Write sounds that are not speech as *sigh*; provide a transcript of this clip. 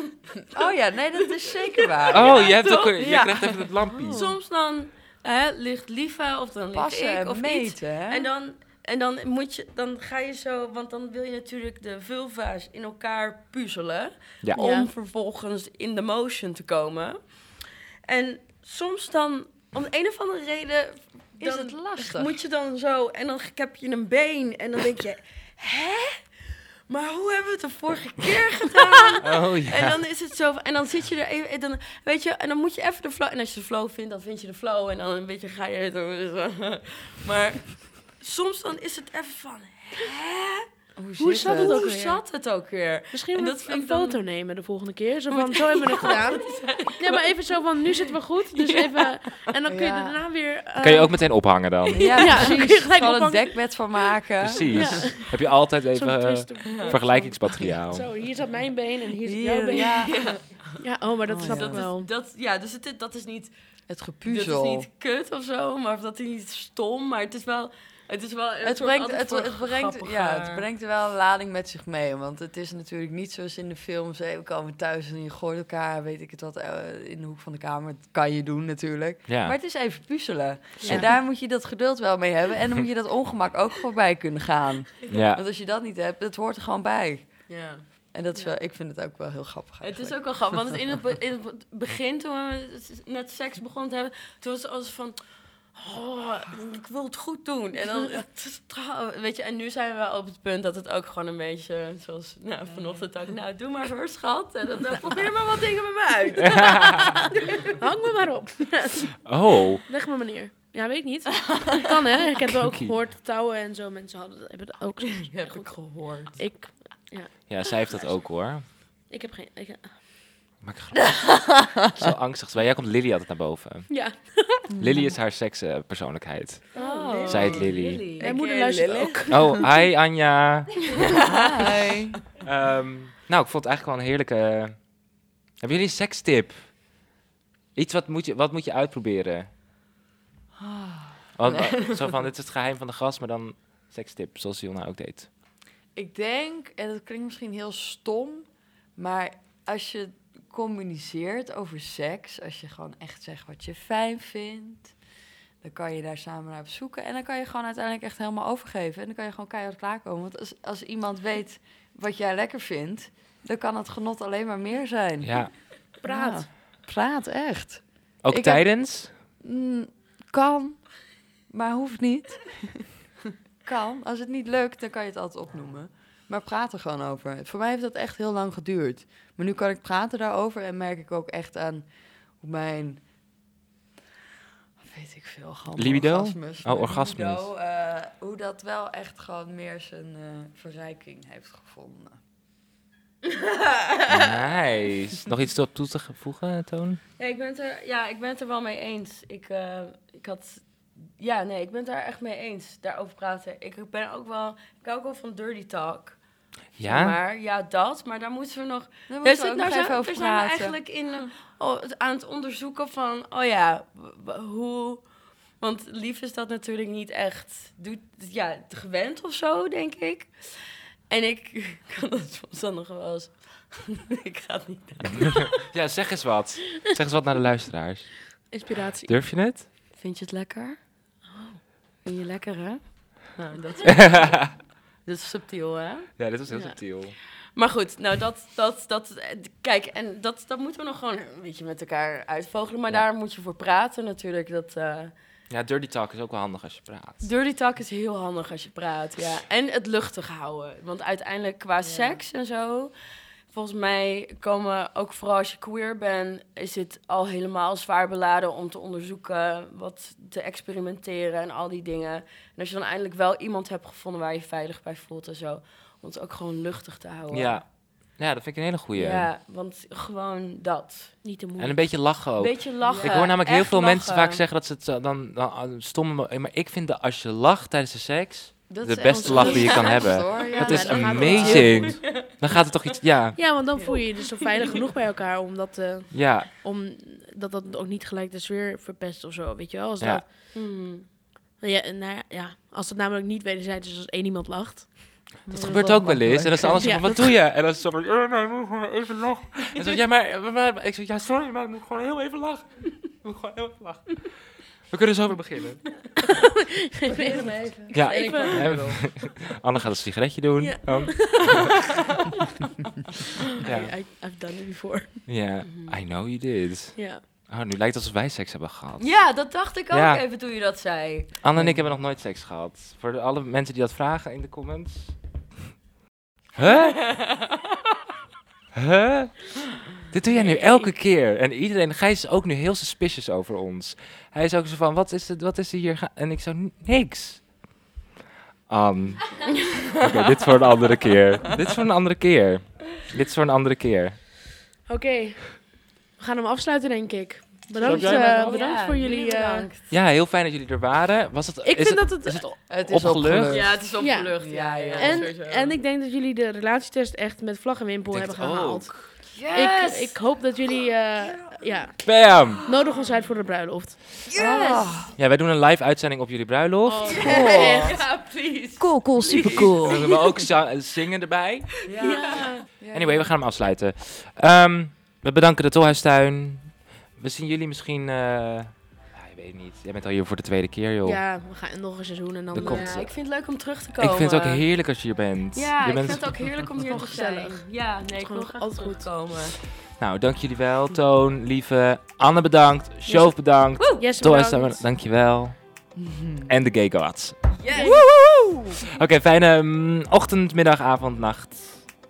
Oh ja, nee, dat is zeker waar. Oh, je, hebt ook, toch? je Ja. krijgt even het lampje. Oh. *laughs* soms dan hè, ligt Lieve of dan ligt ik of iets. meten, hè? En dan en dan, moet je, dan ga je zo, want dan wil je natuurlijk de vulva's in elkaar puzzelen. Ja. Om Ja. vervolgens in de motion te komen. En soms dan, om een of andere reden... Is dan het lastig? Moet je dan zo, en dan heb je een been. En dan denk je, *laughs* hè? Maar hoe hebben we het de vorige keer gedaan? *laughs* Oh ja. En dan is het zo, en dan zit je er even, en dan, weet je, en dan moet je even de flow. En als je de flow vindt, dan vind je de flow. En dan een beetje ga je het zo. *laughs* Maar soms dan is het even van, hè? Hoe zat het ook Hoe weer? zat het ook weer? Misschien En een, dat een dan- foto nemen de volgende keer. Zo van, zo hebben we het *laughs* gedaan. Ja, maar even zo van, nu zitten we goed. Dus even... En dan kun je Ja. daarna weer... eh, Kan je ook meteen ophangen dan? Ja, Ja, dan kun je precies. een dekbed van maken. Precies. Heb je altijd even eh, vergelijkingsmateriaal. Zo, hier zat mijn been en hier zit Hier, jouw been. Ja. ja. oh, maar dat Oh, snap ja. ik Dat wel. is, dat, ja, dus het, dat is niet, Het dat is gepuzzel. niet kut of zo, maar dat is niet stom, maar het is wel, het is wel een Het soort brengt, het, brengt, ja, het brengt er wel een lading met zich mee. Want het is natuurlijk niet zoals in de films. Hé, we komen thuis en je gooit elkaar, weet ik het wat, eh, in de hoek van de kamer. Dat kan je doen natuurlijk. Ja. Maar het is even puzzelen. Ja. En daar moet je dat geduld wel mee hebben. En dan moet je dat ongemak ook voorbij kunnen gaan. *laughs* ja. Want als je dat niet hebt, dat hoort er gewoon bij. Ja. En dat is Ja. wel, ik vind het ook wel heel grappig Het is eigenlijk. ook wel grappig, want *laughs* in het, in het begin, toen we net seks begonnen te hebben, toen was het alles van, oh, ik wil het goed doen. En dan, *laughs* weet je, en nu zijn we op het punt dat het ook gewoon een beetje, zoals nou, vanochtend ook, nou, doe maar hoor, schat. En dan, dan *laughs* probeer maar wat dingen met me uit. *laughs* Hang me maar op. Oh. Leg me maar neer. Ja, weet ik niet. kan hè. Ik heb wel ook gehoord, touwen en zo. Mensen hadden, hebben dat ook. heb ik gehoord. Ik, Ja, zij heeft dat ook hoor. ik heb geen... Ik, Maak een grap. *laughs* Zo angstig. Bij jij komt Lily altijd naar boven. ja. *laughs* Lily is haar sekspersoonlijkheid. Oh, Zij heet Lily. Mijn moeder luistert Lille. ook. Oh, hi Anja. Hi. Ehm, nou, ik vond het eigenlijk wel een heerlijke... Hebben jullie een sekstip? Iets wat moet je, wat moet je uitproberen? Want, eh, zo van, dit is het geheim van de gast, maar dan sekstip, zoals Jonna ook deed. Ik denk, en dat klinkt misschien heel stom, maar als je communiceert over seks, als je gewoon echt zegt wat je fijn vindt, dan kan je daar samen naar op zoeken en dan kan je gewoon uiteindelijk echt helemaal overgeven en dan kan je gewoon keihard klaarkomen. Want als, als iemand weet wat jij lekker vindt, dan kan het genot alleen maar meer zijn. Ja. Praat. Ja, praat echt. Ook Ik heb- tijdens? Mm, kan, maar hoeft niet. *laughs* kan. Als het niet lukt, dan kan je het altijd opnoemen. Maar praat er gewoon over. Voor mij heeft dat echt heel lang geduurd. Maar nu kan ik praten daarover en merk ik ook echt aan hoe mijn... Weet ik veel, gewoon Libido? orgasmus. Oh, orgasmus. libido, eh, hoe dat wel echt gewoon meer zijn eh, verrijking heeft gevonden. *laughs* Nice. Nog iets op toe te voegen, Toon? Ja, ik ben het er, ja, ik ben het er wel mee eens. Ik, eh, ik had... Ja, nee, ik ben het daar echt mee eens. Daarover praten. Ik ben ook wel... Ik hou ook wel van dirty talk. Ja? Maar ja, dat. Maar daar moeten we nog... Daar moeten we zit ook nou nog even zijn, over daar zijn we praten. eigenlijk in, eh, oh, aan het onderzoeken van... Oh ja, hoe... Want lief is dat natuurlijk niet echt... Doet, ja, gewend of zo, denk ik. En ik *laughs* kan het soms dan nog wel eens... *laughs* ik ga het niet doen. *laughs* Ja, zeg eens wat. Zeg eens wat naar de luisteraars. Inspiratie. Durf je het? Vind je het lekker? Vind je lekker, hè? Nou, dat, dat is subtiel, hè? Ja, dit was heel Ja. subtiel. Maar goed, nou dat, dat, dat, kijk, en dat, dat moeten we nog gewoon een beetje met elkaar uitvogelen. Maar Ja. daar moet je voor praten natuurlijk. Dat, eh, Ja, dirty talk is ook wel handig als je praat. dirty talk is heel handig als je praat, ja. En het luchtig houden. Want uiteindelijk qua seks en zo, volgens mij komen ook vooral als je queer bent, is het al helemaal zwaar beladen om te onderzoeken, wat te experimenteren en al die dingen. En als je dan eindelijk wel iemand hebt gevonden waar je veilig bij voelt en zo, om het ook gewoon luchtig te houden. Ja. ja, dat vind ik een hele goeie. Ja, want gewoon dat. Niet te En een moeilijk. beetje lachen ook. Beetje lachen. ik hoor namelijk heel veel mensen vaak zeggen dat ze het zo- dan, dan ah, stom... Maar ik vind dat als je lacht tijdens de seks, Dat de beste lach die je kan hebben. hoor. Ja, dat is dan gaat het amazing. Dan gaat het toch iets... Ja, Ja, want dan voel je je dus zo veilig genoeg bij elkaar om dat, eh, ja. om dat dat ook niet gelijk de sfeer verpest of zo, weet je wel? Als Ja. dat, Hmm. ja, nou ja, ja, als het namelijk niet wederzijds is als één iemand lacht. Dat gebeurt ook wel eens. En dan is alles Ja, van, wat doe je? En dan is het zo van, "Oh, nee, ik moet gewoon even lachen. En zo, ja, maar, maar, maar- ik zeg, ja, sorry, maar ik moet gewoon heel even lachen. *laughs* Ik moet gewoon heel even lachen. We kunnen zo weer beginnen. *laughs* Probeer hem even. Ja, Even. Even- Anne gaat een sigaretje doen. Ja. Oh. *laughs* ja. I, I, I've done it before. ja, I know you did. Ja. Oh, nu lijkt het alsof wij seks hebben gehad. Ja, dat dacht ik ook Ja. even toen je dat zei. Anne en ik hebben nog nooit seks gehad. Voor de, alle mensen die dat vragen in de comments. Huh? *laughs* Huh? Dit doe jij nu elke keer. En iedereen, Gijs is ook nu heel suspicious over ons. Hij is ook zo van, wat is, het, wat is er hier? ga-" En ik zo, niks. An. Oké, dit is voor een andere keer. Dit is voor een andere keer. Dit is voor een andere keer. Oké. We gaan hem afsluiten, denk ik. Bedankt, eh, dan? bedankt Ja, voor jullie... eh, bedankt. Ja, heel fijn dat jullie er waren. Was het, ik is vind het, dat het... Is het Het is Opgelucht? opgelucht. Ja, het is opgelucht. Ja. Ja, ja, en, en ik denk dat jullie de relatietest echt met vlag en wimpel hebben gehaald. ook. Ik, ik hoop dat jullie... eh, ja, Bam! nodig ons uit voor de bruiloft. Ja, wij doen een live uitzending op jullie bruiloft. Oh, *laughs* Ja, please. Cool, cool, super cool. Dan doen we ook za- zingen erbij. Ja. Anyway, we gaan hem afsluiten. Ehm, we bedanken de Tolhuistuin. We zien jullie misschien... eh weet niet. Jij bent al hier voor de tweede keer, joh. Ja, we gaan nog een seizoen en dan... Er komt- eh, Ja, ik vind het leuk om terug te komen. ik vind het ook heerlijk als je hier bent. Ja, je ik bent... vind het ook heerlijk om *laughs* hier te zijn. gezellig. Ja, nee, ik gewoon wil graag altijd goed. terugkomen. Nou, dank jullie wel. Toon, Lieve, Anne bedankt. Shove bedankt. Yes, Tolhuistuin, bedankt. dankjewel. En de Gay Gods. Yes. Oké, fijne mm, ochtend, middag, avond, nacht.